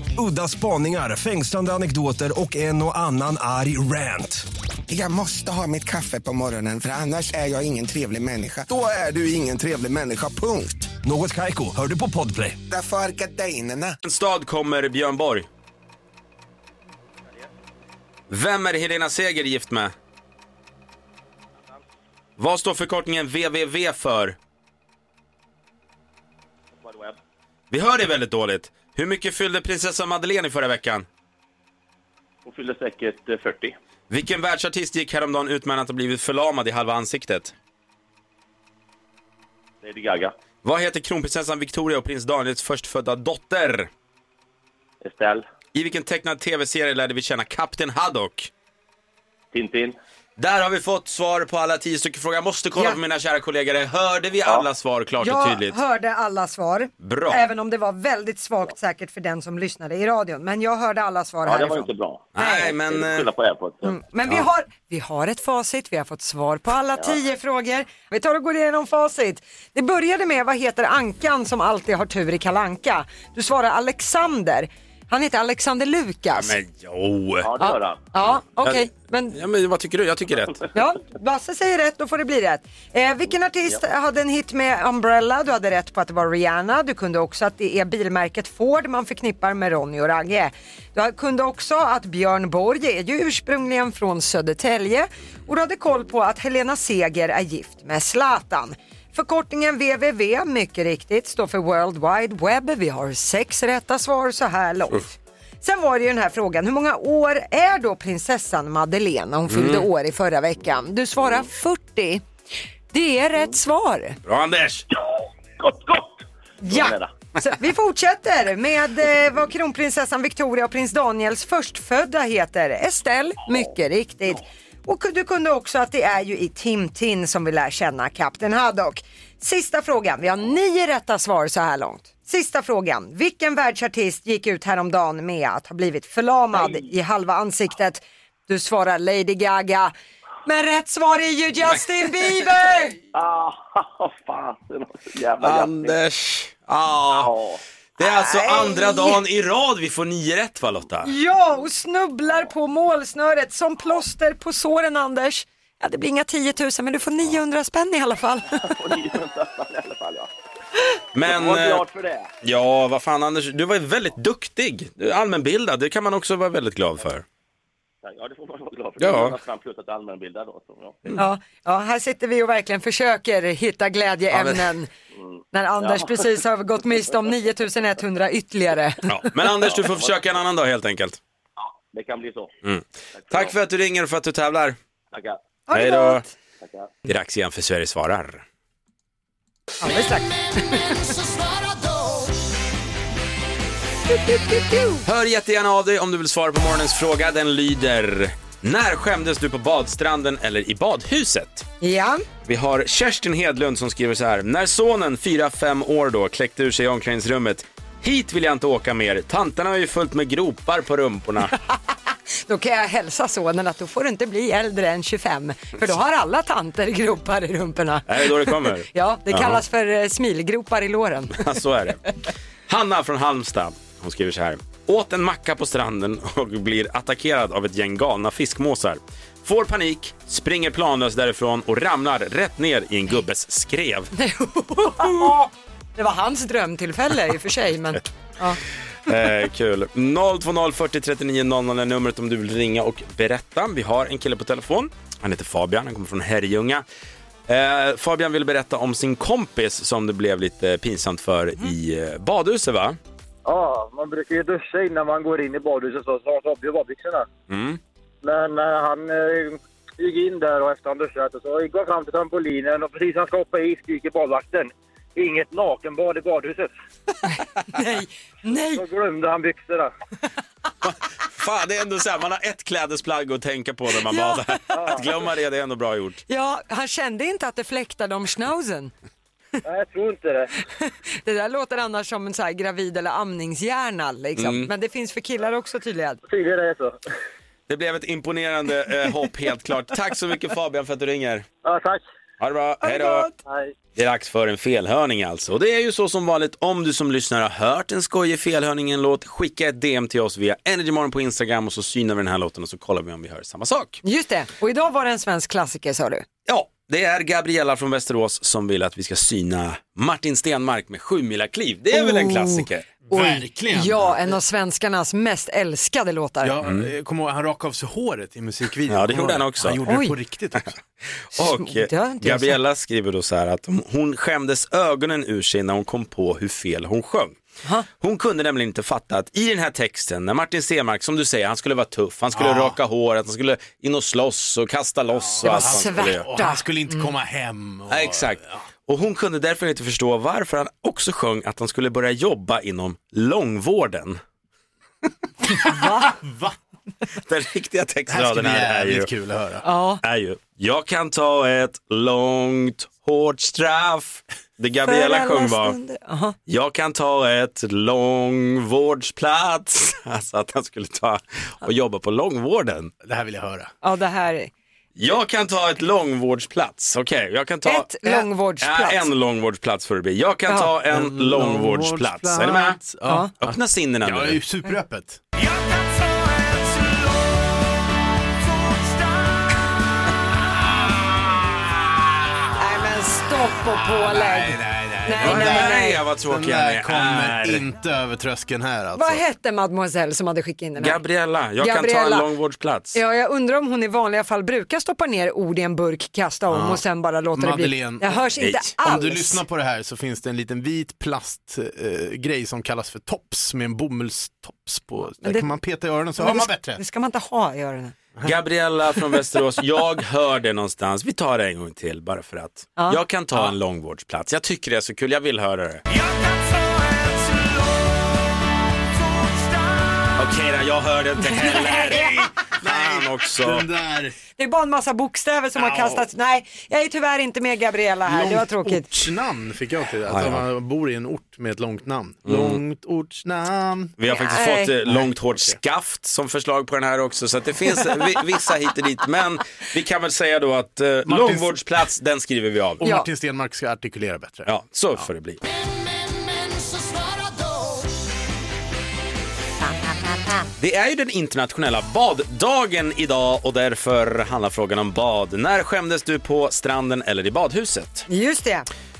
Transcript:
Udda spaningar, fängslande anekdoter och en och annan arg rant. Jag måste ha mitt kaffe på morgonen för annars är jag ingen trevlig människa. Då är du ingen trevlig människa, punkt. Något Kaiko, hör du på Podplay. Därför är gardinerna. En stad kommer Björn Borg? Vem är Helena Seger gift med? Vad står förkortningen VVV för? Wide Web. Vi hör dig väldigt dåligt. Hur mycket fyllde prinsessan Madeleine i förra veckan? Hon fyllde säkert eh, 40. Vilken världsartist gick häromdagen ut med att ha blivit förlamad i halva ansiktet? Lady Gaga. Vad heter kronprinsessan Victoria och prins Daniels förstfödda dotter? Estelle. I vilken tecknad tv-serie lärde vi känna Kapten Haddock? Tintin. Där har vi fått svar på alla tio stycken frågor. Jag måste kolla Ja. på mina kära kollegor. Hörde vi alla svar klart och Jag tydligt? hörde alla svar, Bra. även om det var väldigt svagt säkert för den som lyssnade i radion. Men jag hörde alla svar Ja, det var härifrån. inte bra. Nej, men... eh, Skylla på airpods. Men vi, har, vi har ett facit, vi har fått svar på alla tio frågor. Vi tar och går igenom facit. Det började med, vad heter ankan som alltid har tur i Kalanka? Du svarar Alexander. Han heter Alexander Lukas. Ja, Men eh, jo! Ja, det hör han. okej. Men Ja, men vad tycker du? Jag tycker rätt. Ja, Basse säger rätt, då får det bli rätt. Eh, vilken artist hade en hit med Umbrella? Du hade rätt på att det var Rihanna. Du kunde också att det är bilmärket Ford man förknippar med Ronny och Ragge. Du kunde också att Björn Borg är ju ursprungligen från Södertälje. Och du hade koll på att Helena Seger är gift med Zlatan. Förkortningen www, mycket riktigt, står för World Wide Web. Vi har sex rätta svar så här långt. Sen var det ju den här frågan, hur många år är då prinsessan Madeleine? Hon fyllde år i förra veckan. Du svarar 40. Det är rätt svar. Bra Anders! Gott, gott! Ja. Så vi fortsätter med eh, vad kronprinsessan Victoria och prins Daniels förstfödda heter. Estelle, mycket riktigt. Och du kunde också att det är ju i Tintin som vi lär känna Kapten Haddock. Sista frågan, vi har nio rätta svar så här långt. Sista frågan, vilken världsartist gick ut häromdagen med att ha blivit förlamad i halva ansiktet? Du svarar Lady Gaga, men rätt svar är ju Justin Bieber! Ah, fasen. Jävla grattis. Anders! Ja. Ja. Det är alltså Nej. andra dagen i rad vi får nio rätt va Lotta? Ja, och snubblar på målsnöret som plåster på såren, Anders. Ja, det blir inga 10 000, men du får 900 spänn i alla fall. Och ni i alla fall, ja. Men... Var eh, glad för det. Ja, vad fan Anders, du var ju väldigt duktig. Du är allmänbildad, det kan man också vara väldigt glad för. Ja, det får man vara glad för. Ja. Det är bara fram plus att allmänbilda då. Så, ja. Ja, ja, här sitter vi och verkligen försöker hitta glädjeämnen när Anders precis har gått miste om 9 100 ytterligare. Ja. Men Anders, du får försöka en annan dag helt enkelt. Det kan bli så. Mm. Tack för att du ringer och för att du tävlar. Tackar. Ha det Hej då. gott. Tackar. Det är dags igen för Sverige svarar. Alldeles strax. Hör jättegärna av dig om du vill svara på morgonens fråga. Den lyder... När skämdes du på badstranden eller i badhuset? Ja, Vi har Kerstin Hedlund som skriver så här. När sonen, 4-5 år då, kläckte ur sig i omklädningsrummet. Hit vill jag inte åka mer. Tantarna har ju fullt med gropar på rumporna. då kan jag hälsa sonen att då får du inte bli äldre än 25, för då har alla tanter gropar i rumporna. Är det då det kommer? Ja, det Jaha. kallas för eh, smilgropar i låren. Ja, så är det. Hanna från Halmstad, hon skriver så här. Åt en macka på stranden och blir attackerad av ett gäng galna fiskmåsar. Får panik, springer planlöst därifrån och ramlar rätt ner i en gubbes skrev. Det var hans drömtillfälle i och för sig, men ja. Eh, kul. 020 40 39 00 är numret om du vill ringa och berätta. Vi har en kille på telefon. Han heter Fabian, han kommer från Herrljunga. Eh, Fabian vill berätta om sin kompis som det blev lite pinsamt för i eh, badhuset va? Ja, man brukar ju duscha innan man går in i badhuset så, så har man ju badbyxorna. Mm. Men eh, han eh, gick in där och efter han duschat och så gick han fram till trampolinen och precis när han ska hoppa i skriker badvakten. Inget nakenbad i badhuset. nej, nej, Då glömde han byxorna. Fan, det är ändå så här, man har ett klädesplagg att tänka på när man Ja. badar. Att glömma det, det är ändå bra gjort. Ja, han kände inte att det fläktade om schnauzen. Nej, jag tror inte det. Det där låter annars som en så här gravid eller amningshjärna liksom. Mm. Men det finns för killar också tydligen. Tydligen är det så. Det blev ett imponerande eh, hopp helt klart. Tack så mycket Fabian för att du ringer. Ja, tack. Ha det bra, hej då! Hej. Det är dags för en felhörning alltså. Och det är ju så som vanligt, om du som lyssnar har hört en skojig felhörning i en låt, skicka ett DM till oss via Energymorgon på Instagram och så synar vi den här låten och så kollar vi om vi hör samma sak. Just det, och idag var det en svensk klassiker sa du. Ja, det är Gabriella från Västerås som vill att vi ska syna Martin Stenmark med 7 kliv. Det är väl en Oh. klassiker? Verkligen. Ja, en av svenskarnas mest älskade låtar. Ja, jag kommer ihåg, han rakade av sig håret i musikvideon. Mm. Ja, det Kommer gjorde du ihåg han också. Han gjorde Oj. det på riktigt också. Och eh, Det har inte jag Gabriella skriver då så här att hon skämdes ögonen ur sig när hon kom på hur fel hon sjöng. Hon kunde nämligen inte fatta att i den här texten, när Martin Stenmark, som du säger, han skulle vara tuff, han skulle Ja. raka håret, han skulle in och slåss och kasta loss. och Det var allt han skulle göra. Och han skulle inte komma hem. Och... Nej, exakt. Och hon kunde därför inte förstå varför han också sjöng att han skulle börja jobba inom långvården. Va? Den riktiga textraden Det här ska bli här är ju, jävligt kul att höra. Ja. är ju, jag kan ta ett långt hårt straff. Det Gabriella För alla sjöng var, stunder. Jaha. jag kan ta ett långvårdsplats. Alltså att han skulle ta och jobba på långvården. Det här vill jag höra. Ja, det här. Jag kan ta ett långvårdsplats. Okej, jag kan ta... Ett långvårdsplats. Ja, en långvårdsplats får det bli. Jag kan Ja. ta en, En långvårdsplats. långvårdsplats. Är ni med? Ja. Öppna sinnena Ja, nu. det är ju superöppet. Nej men stopp och pålägg. nej, Nej, nej, nej. vad tråkig Den jag där är. kommer Är. inte över tröskeln här alltså. Vad hette mademoiselle som hade skickat in den här? Gabriella, jag kan ta Gabriella. en långvårdsplats. Ja, jag undrar om hon i vanliga fall brukar stoppa ner ord i en burk, kasta om och sen bara låta det bli. Madeleine, Det hörs inte Om alls. du lyssnar på det här så finns det en liten vit plastgrej grej som kallas för tops med en bomullstops på. Där det- kan man peta i öronen så Men hör det man ska- bättre. Det ska man inte ha i öronen. Gabriella från Västerås, jag hör det någonstans. Vi tar det en gång till bara för att. Ja. Jag kan ta en långvårdsplats. Jag tycker det är så kul, jag vill höra det. Okej då, jag hör det inte heller. Fan också. Den där Det är bara en massa bokstäver som har Ja. kastats. Nej, jag är tyvärr inte med Gabriella här. Det var tråkigt. ortsnamn fick jag till det. Ja, Att ja. Mm. man bor i en ort med ett långt namn. Långt ortsnamn. Vi har faktiskt Nej. fått eh, långt hårt skaft som förslag på den här också så att det finns eh, vi- vissa hit och dit men vi kan väl säga då att eh, långvårdsplats den skriver vi av. Och Martin Stenmark ska artikulera bättre. Ja, så får det bli. Det är ju den internationella baddagen idag och därför handlar frågan om bad. När skämdes du på stranden eller i badhuset? Just det.